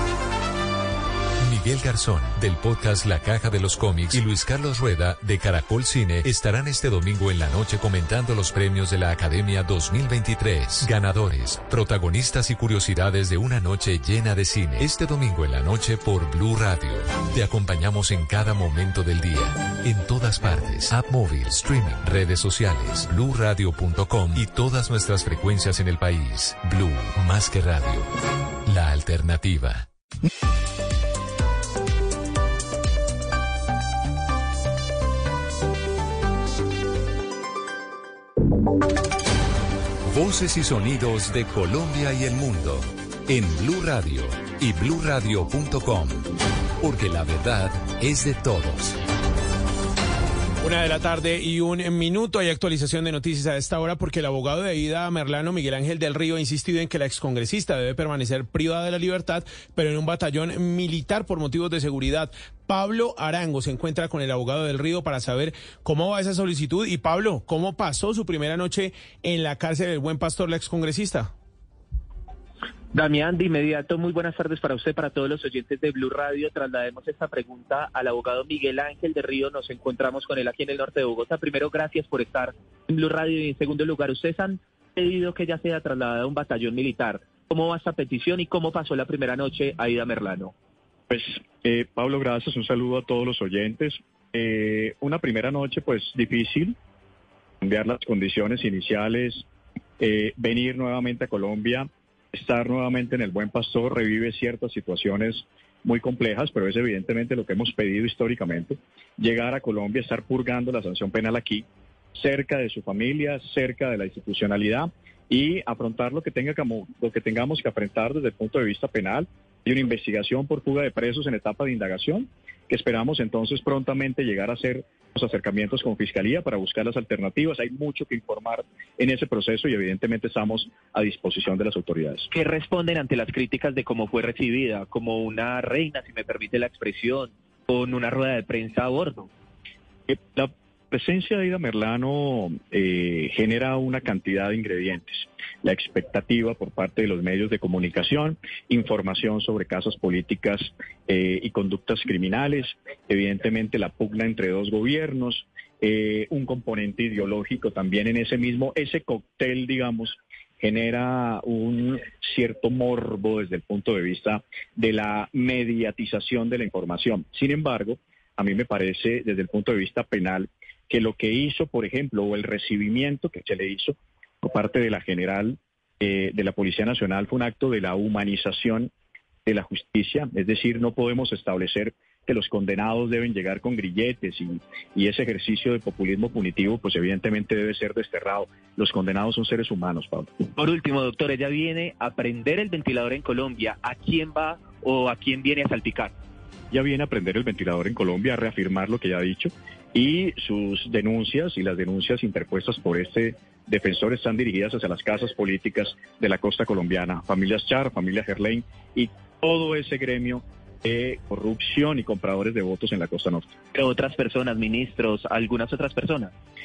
Miguel Garzón, del podcast La Caja de los Cómics, y Luis Carlos Rueda, de Caracol Cine, estarán este domingo en la noche comentando los premios de la Academia 2023. Ganadores, protagonistas y curiosidades de una noche llena de cine. Este domingo en la noche por Blue Radio. Te acompañamos en cada momento del día. En todas partes. App móvil, streaming, redes sociales, bluradio.com y todas nuestras frecuencias en el país. Blue, más que radio. La alternativa. Voces y sonidos de Colombia y el mundo en Blue Radio y bluradio.com, porque la verdad es de todos. Una de la tarde y un minuto hay actualización de noticias a esta hora porque el abogado de Aida Merlano, Miguel Ángel del Río, ha insistido en que la excongresista debe permanecer privada de la libertad, pero en un batallón militar por motivos de seguridad. Pablo Arango se encuentra con el abogado del Río para saber cómo va esa solicitud. Y Pablo, ¿cómo pasó su primera noche en la cárcel del Buen Pastor, la excongresista? Damián, de inmediato, muy buenas tardes para usted, para todos los oyentes de Blue Radio. Traslademos esta pregunta al abogado Miguel Ángel de Río. Nos encontramos con él aquí en el norte de Bogotá. Primero, gracias por estar en Blue Radio. Y en segundo lugar, ustedes han pedido que ella sea trasladada a un batallón militar. ¿Cómo va esta petición y cómo pasó la primera noche Aida Merlano? Pues, eh, Pablo, gracias. Un saludo a todos los oyentes. Eh, una primera noche, pues, difícil. Cambiar las condiciones iniciales, eh, venir nuevamente a Colombia estar nuevamente en el Buen Pastor revive ciertas situaciones muy complejas, pero es evidentemente lo que hemos pedido históricamente, llegar a Colombia, estar purgando la sanción penal aquí, cerca de su familia, cerca de la institucionalidad y afrontar lo que, tenga como, lo que tengamos que afrontar desde el punto de vista penal y una investigación por fuga de presos en etapa de indagación, que esperamos entonces prontamente llegar a hacer los acercamientos con Fiscalía para buscar las alternativas. Hay mucho que informar en ese proceso y evidentemente estamos a disposición de las autoridades. ¿Qué responden ante las críticas de cómo fue recibida? Como una reina, si me permite la expresión, con una rueda de prensa a bordo. Eh, la presencia de Ida Merlano eh, genera una cantidad de ingredientes. La expectativa por parte de los medios de comunicación, información sobre casos políticas eh, y conductas criminales, evidentemente la pugna entre dos gobiernos, eh, un componente ideológico también en ese mismo, ese cóctel, digamos, genera un cierto morbo desde el punto de vista de la mediatización de la información. Sin embargo, a mí me parece, desde el punto de vista penal, que lo que hizo, por ejemplo, o el recibimiento que se le hizo por parte de la general eh, de la Policía Nacional fue un acto de la humanización de la justicia, es decir, no podemos establecer que los condenados deben llegar con grilletes y, y, ese ejercicio de populismo punitivo, pues evidentemente debe ser desterrado. Los condenados son seres humanos, Pablo. Por último, doctor, ella viene a prender el ventilador en Colombia. ¿A quién va o a quién viene a salpicar? Ya viene a prender el ventilador en Colombia, a reafirmar lo que ya ha dicho y sus denuncias y las denuncias interpuestas por este defensor están dirigidas hacia las casas políticas de la costa colombiana, familias Char, familia Gerlain y todo ese gremio de corrupción y compradores de votos en la costa norte. ¿Qué otras personas, ministros, algunas otras personas?